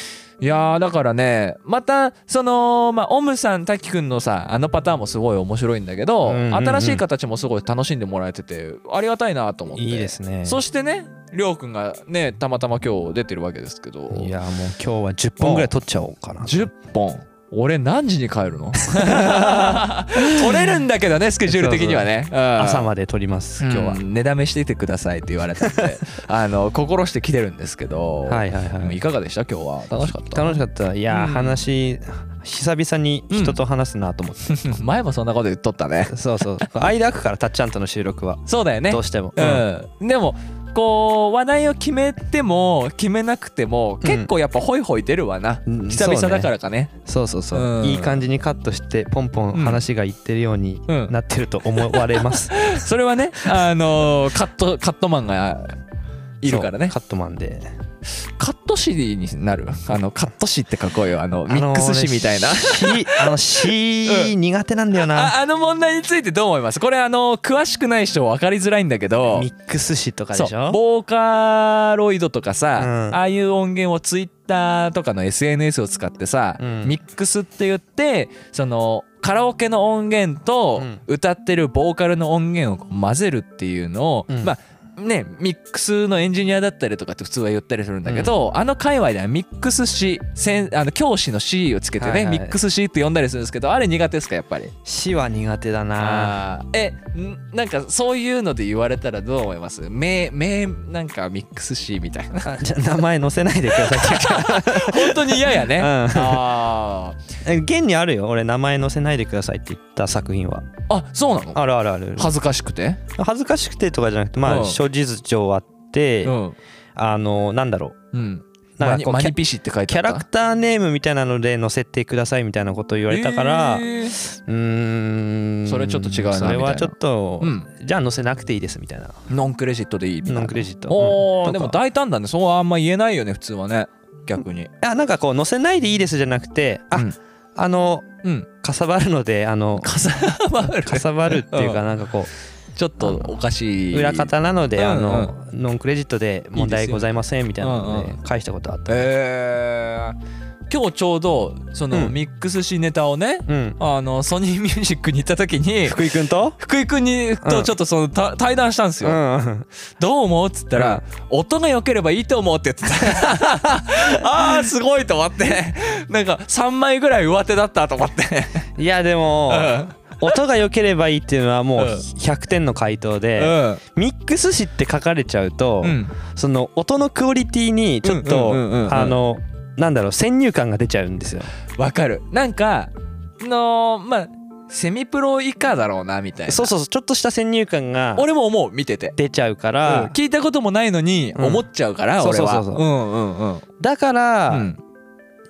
いやーだからねまたそのまあオムさん滝くんのさあのパターンもすごい面白いんだけど、うんうんうん新しい形もすごい楽しんでもらえててありがたいなと思っていいですねそしてねりょうくんがねたまたま今日出てるわけですけどいやもう今日は10本ぐらい取っちゃおうかな10本俺何時に帰る の取れるんだけどねスケジュール的にはねうん朝まで取ります今日は、うん、寝だめしていてくださいって言われたん であの心して来てるんですけど、はいはいはいいかがでした今日は楽しかった楽しかったいやー、うん話久々に人と話すなと思って、前もそんなこと言っとったね そうそう 間空くからたっちゃんとの収録は、そうだよねどうしても、うんでもこう話題を決めても決めなくてもうん結構やっぱホイホイ出るわな、うん久々だからかねそうそうそう、うんいい感じにカットしてポンポン話がいってるようにうんなってると思われ ます、それはねあのーカットカットマンがいるからねそうカットマンでカットシーになるあのカットシーってかっこいいよあのあのミックスシーみたいな、ね C あの C 苦手なんだよなああの問題についてどう思いますこれあの詳しくない人分かりづらいんだけどミックス詞とかそでうしょボーカロイドとかさ、うんああいう音源をツイッターとかの SNS を使ってさ、うんミックスって言ってそのカラオケの音源とうん歌ってるボーカルの音源を混ぜるっていうのを、うんまあねミックスのエンジニアだったりとかって普通は言ったりするんだけど、あの界隈ではミックス詞せんあの教師の C をつけてね、はいはいミックス C って呼んだりするんですけどあれ苦手ですかやっぱり。詞は苦手だなあーえんなんかそういうので言われたらどう思います名名なんかミックスシーみたいなあじゃあ名前載せないでくださ 本当に嫌やね、うんあい え現にあるよ俺名前載せないでくださいって言った作品はーあそうなのあるあるある恥ずかしくて、恥ずかしくてとかじゃなくてまうんあ諸事情あって、うんあのなんだろううん、マなんかニこうマキャニピシって書いてキあャったラクターネームみたいなので載せてくださいみたいなことを言われたから、えーうーんそれちょっと違うなそれはみたちいょなっと、うんじゃあ載せなくていいですみたいなノンクレジットでいいみたいなノンクレジットおーうんでとかも大胆だねそうはあんま言えないよね普通はね逆にあなんかこう載せないでいいですじゃなくてあ、うんあのうんかさばるのであのかさばるかさばるっていうかんなんかこちょっとおかしうい裏方なのうんであのノンクレジットで問題ございませんみたいなのうんでう返したことあったえー、今日ちょうどそのうんミックスシーネタをね、うんあのソニーミュージックに行った時に福井くんと福井君にとちょっとそのた対談したんですうよ、んどう思うっつったら、音が良ければいいと思うって言って たあーすごいと思ってなんか3枚ぐらい上手だったと思っていやでも音が良ければいいっていうのはもううん100点の回答うで、んミックス詞って書かれちゃうと、うんその音のクオリティにちょっと、うんうんうんうんあのなんだろう先入観が出ちゃうんですよ。わかるなんかのまあセミプロ以下だろうなみたいなそうそうそうちょっとした先入観が俺も思う見てて、出ちゃうかうんら、聞いたこともないのにうん思っちゃうから、そう俺そうはそうそううんうんうんだから、うん